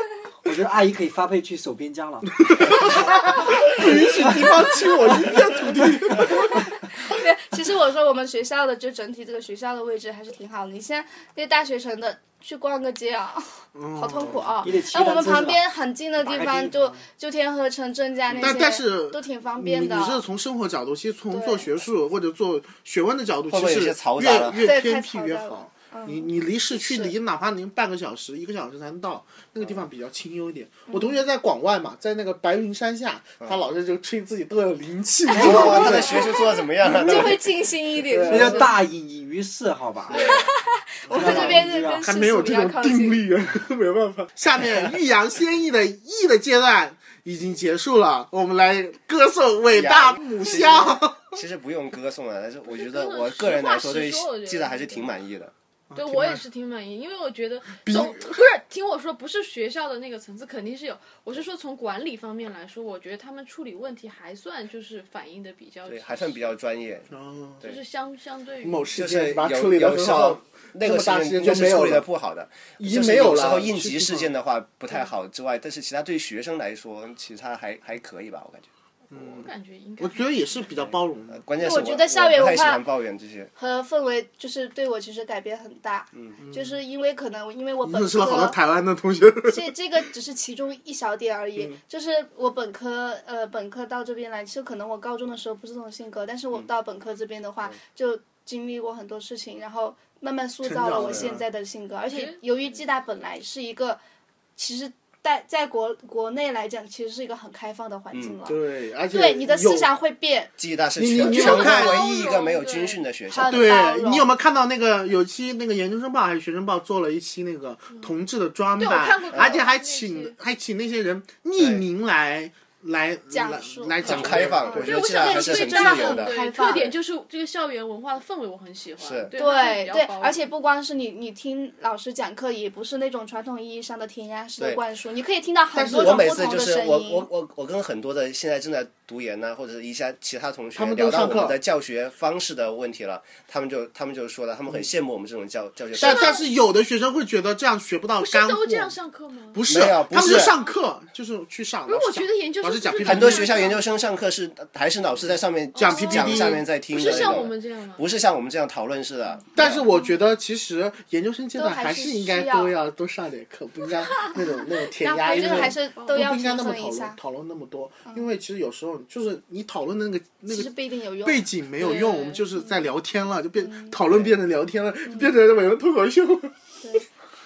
我觉得阿姨可以发配去守边疆 了。不允许敌方侵我一片土地。对，其实我说我们学校的就整体这个学校的位置还是挺好的。你现在那大学城的去逛个街啊，嗯 好痛苦啊你得。骑那我单们车是吧旁边很近的地方打就个的就天河城、正佳那但些，但是都挺方你便的你。是从生活角度，其实从对做学术或者做学问的角度，会不会其有实些嘈杂越了越对偏太僻嘈越杂了嗯好。你你离市区是离哪怕您半个小时、一个小时才能到，那个地嗯方比较清幽一点。嗯我同学在广外嘛，在那个白云山下，他嗯老是就吹自己得了灵 气，你知道 哇，他吗的学术做的怎么样啊？就会静心一点。那是叫不是大隐隐于市，好吧？ 我们这边是跟还世没有俗比这较种靠定近。力， 没办法。下 面欲扬先抑的抑的阶段已经结束了，我们来歌颂伟大母 校。 其实不用歌颂了，但是我觉得真的我个人来说，对实话实说我觉得记得还是挺满意的。对挺我满也是挺满意，因为我觉得比总不是听我说，不是学校的那个层次肯定是有，我是说从管理方面来说，我觉得他们处理问题还算就是反应的比较对，还算比较专业。哦就是相相对于某事就是件把它有处理的有很时好候，那这个么大事件情就就没是有处理的了不好的，已就经是没有时候了。应急是事挺件好的话不太好之外，但是其他对学生来说，其他还还可以吧，我感觉。呃我感觉应该我觉得也是比较包容 的。关键是我觉得校园我不文太喜化欢抱怨这些。和氛围就是对我其实改变很大，嗯就是因为可能因为我本认识了啊好多科台湾的 同学。这这个只是其中一小点而已。嗯就是我本科呃本科到这边来，其实可能我高中的时候不是这种性格，但是嗯我到本科这边的话，就经历过很多事情，然后慢慢塑造了我嗯现在的性格。而且由于暨大本来是一个，其实在在国国内来讲，其实是一个很开放的环境嗯了。对，而且对你的有思想会变，暨大是你全你全有国看唯一一个没有军训的学校好，的包对容你有没有看到那个有期那个研究生报还是学生报做了一期那个同志的专嗯对我看版过，而且还那请期还请那些人匿名来来讲来述来讲很开放，这我个觉对，得这我样还想对是最很自大由的的。开对放特点就是这个校园文化的氛围，我很喜欢。是对对对对，，而且不光是你，你听老师讲课，也不是那种传统意义上的填鸭式的对灌输，你可以听到很但是多我种每不次同就的是声我音。我我我跟很多的现在正在读研呢、或者是一些其他同学他们都聊到上我课们的教学方式的问题了，他们就他们就说了，他们很羡慕我们这种教教学方嗯但式。 但是有的学生会觉得这样学不到不是干货，都这样上课吗？不是，没有不他们就是上课，就是去上。不是老师我觉得讲研究老生师讲不是 PPT 很多学校研究生上课是还是老师在上面讲 PPT 讲上面在听不的是那像我种们这样吗？不是像我们这样讨论似的。但是我觉得，其实研究生阶段都还是是应该需要都要多上点课，不应 该那种那种填鸭，那因这个为还是都都要哦不应该平那么衡讨一下论，讨论那么多，嗯因为其实有时候就是你讨论的那个那其个实不一定有用。背景没有用，对嗯我们就是在聊天了，就变讨论变成聊天了，变成每个脱口秀。